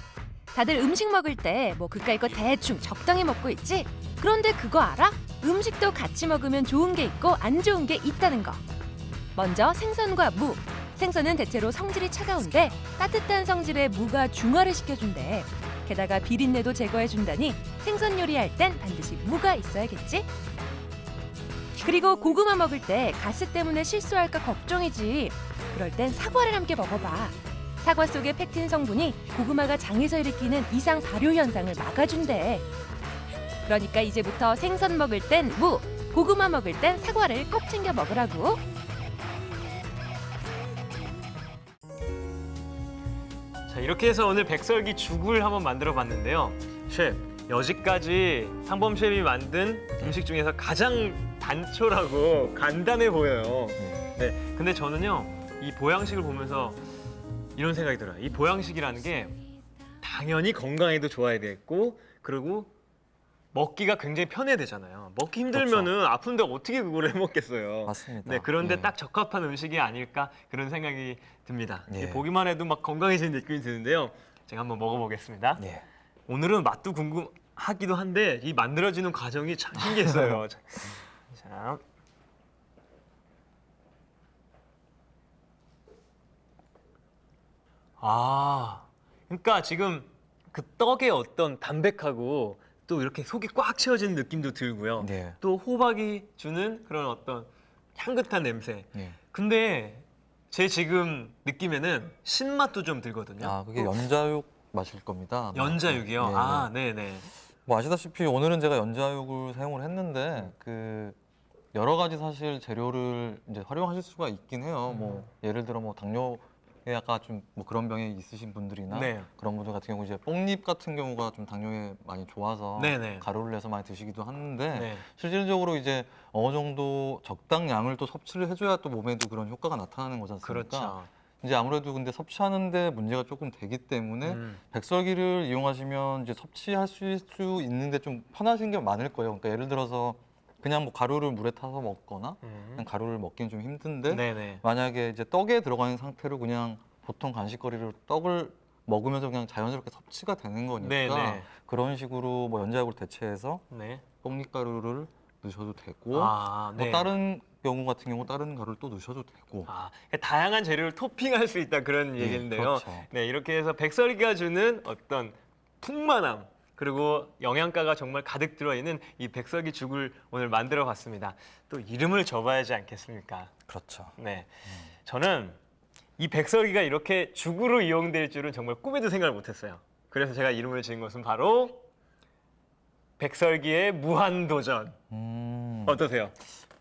다들 음식 먹을 때 뭐 그까이 거 대충 적당히 먹고 있지? 그런데 그거 알아? 음식도 같이 먹으면 좋은 게 있고 안 좋은 게 있다는 거. 먼저 생선과 무. 생선은 대체로 성질이 차가운데 따뜻한 성질의 무가 중화를 시켜준대. 게다가 비린내도 제거해준다니 생선 요리할 땐 반드시 무가 있어야겠지? 그리고 고구마 먹을 때 가스 때문에 실수할까 걱정이지. 그럴 땐 사과를 함께 먹어봐. 사과 속의 펙틴 성분이 고구마가 장에서 일으키는 이상 발효 현상을 막아준대. 그러니까 이제부터 생선 먹을 땐 무, 고구마 먹을 땐 사과를 꼭 챙겨 먹으라고. 자, 이렇게 해서 오늘 백설기 죽을 한번 만들어 봤는데요. 셰프, 여지까지 상범 셰프이 만든 음식 중에서 가장 단촐하고 간단해 보여요. 네. 근데 저는요, 이 보양식을 보면서 이런 생각이 들어요. 이 보양식이라는 게 당연히 건강에도 좋아야 되겠고, 그리고 먹기가 굉장히 편해야 되잖아요. 먹기 힘들면은 아픈데 어떻게 그걸 해 먹겠어요. 맞습니다. 네, 그런데 예. 딱 적합한 음식이 아닐까 그런 생각이 듭니다. 예. 보기만 해도 막 건강해지는 느낌이 드는데요. 제가 한번 먹어보겠습니다. 예. 오늘은 맛도 궁금 하기도 한데 이 만들어지는 과정이 참 신기했어요. 자, 자. 아, 그러니까 지금 그 떡의 어떤 담백하고 또 이렇게 속이 꽉 채워지는 느낌도 들고요. 네. 또 호박이 주는 그런 어떤 향긋한 냄새. 예. 근데 제 지금 느낌에는 신맛도 좀 들거든요. 아, 그게 또 연자육 맛일 겁니다. 아마. 연자육이요. 예, 아, 예. 네, 네. 뭐 아시다시피 오늘은 제가 연자육을 사용을 했는데 음. 그 여러 가지 사실 재료를 이제 활용하실 수가 있긴 해요. 뭐 예를 들어 뭐 당뇨가 좀뭐 그런 병이 있으신 분들이나 네. 그런 분들 같은 경우 이제 뽕잎 같은 경우가 좀 당뇨에 많이 좋아서 네, 네. 가루를 내서 많이 드시기도 하는데 네. 실질적으로 이제 어느 정도 적당량을 또 섭취를 해줘야 또 몸에도 그런 효과가 나타나는 거지 않습니까? 그렇죠. 이제 아무래도 근데 섭취하는데 문제가 조금 되기 때문에 음. 백설기를 이용하시면 이제 섭취할 수 있는데 좀 편하신 게 많을 거예요. 그러니까 예를 들어서 그냥 뭐 가루를 물에 타서 먹거나 음. 그냥 가루를 먹기는 좀 힘든데 네네. 만약에 이제 떡에 들어가 있는 상태로 그냥 보통 간식거리를 떡을 먹으면서 그냥 자연스럽게 섭취가 되는 거니까 네네. 그런 식으로 뭐 연자육을 대체해서 네. 뽕잎가루를 넣으셔도 되고 아, 뭐 네. 다른 경우 같은 경우 다른 가루를 또 넣으셔도 되고 아, 다양한 재료를 토핑할 수 있다 그런 네, 얘기인데요. 그렇죠. 네, 이렇게 해서 백설기가 주는 어떤 풍만함 그리고 영양가가 정말 가득 들어있는 이 백설기 죽을 오늘 만들어 봤습니다. 또 이름을 줘봐야지 않겠습니까? 그렇죠. 네. 저는 이 백설기가 이렇게 죽으로 이용될 줄은 정말 꿈에도 생각을 못했어요. 그래서 제가 이름을 지은 것은 바로 백설기의 무한 도전. 음, 어떠세요?